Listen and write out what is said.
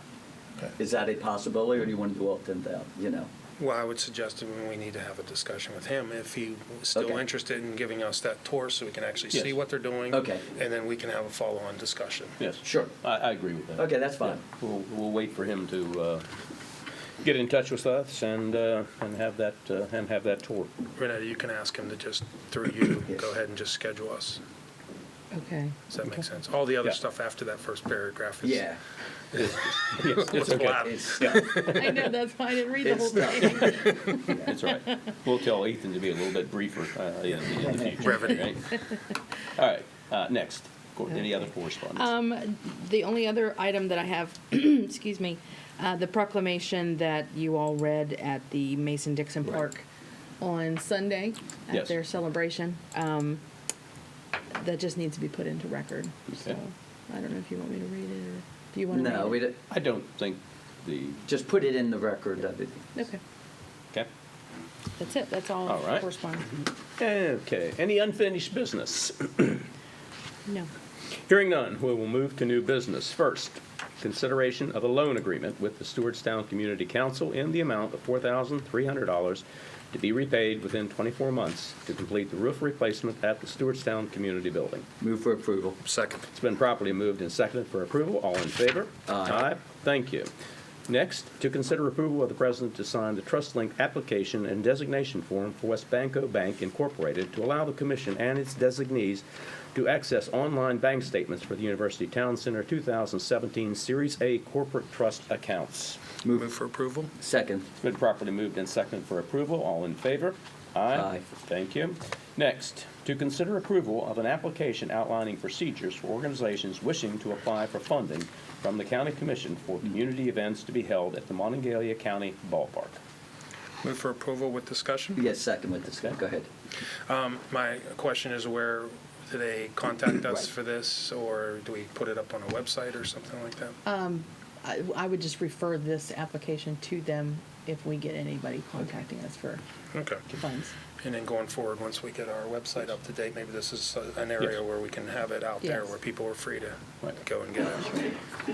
Is that a possibility, or do you want to do all 10,000, you know? Well, I would suggest that we need to have a discussion with him if he was still Okay. interested in giving us that tour so we can actually Yes. see what they're doing. Okay. And then we can have a follow-on discussion. yes. Sure. I, I agree with that. Okay, that's fine. Yeah. We'll, we'll wait for him to uh, get in touch with us and, uh, and have that, uh, and have that tour. Renetta, you can ask him to just, through you, Yes. go ahead and just schedule us. Okay. Does that make sense? All the other Yeah. stuff after that first paragraph is. Yeah. Yes, it's okay. Wow. It's, I know, that's why I didn't read the It's whole thing. That's right. We'll tell Ethan to be a little bit briefer uh, in the in the future. Brevity. right? All right, uh, next. Cor- Any other Okay. correspondence? The only other item that I have, excuse me, uh, the proclamation that you all read at the Mason Dixon Right. Park on Sunday at Yes. their celebration. um, That just needs to be put into record, so Okay. I don't know if you want me to read it or if you want to read it. No, we, don't- I don't think the, just put it in the record of it. Okay, okay. that's it, that's all All right. correspondence. Okay, any unfinished business? No. Hearing none, we will move to new business. First, consideration of a loan agreement with the Stewartstown Community Council in the amount of $4,300 to be repaid within 24 months to complete the roof replacement at the Stewartstown Community Building. Move for approval. Second. It's been properly moved and seconded for approval. All in favor? Aye. Thank you. Next, to consider approval of the president to sign the Trust Link application and designation form for West Banco Bank Incorporated to allow the commission and its designees to access online bank statements for the University Town Center 2017 Series A Corporate Trust Accounts. Move for approval? Second. It's been properly moved and seconded for approval. All in favor? Aye. Thank you. Next, to consider approval of an application outlining procedures for organizations wishing to apply for funding from the county commission Mm. for community events to be held at the Monongalia County Ballpark. Move for approval with discussion? Yes, second with this, go ahead. Um, My question is where, do they contact us Right. for this, or do we put it up on a website or something like that? I, I would just refer this application to them if we get anybody contacting us for Okay. funds. And then going forward, once we get our website up to date, maybe this is uh, an area where we can have it out there, Yes. where people are free to Right. go and get it.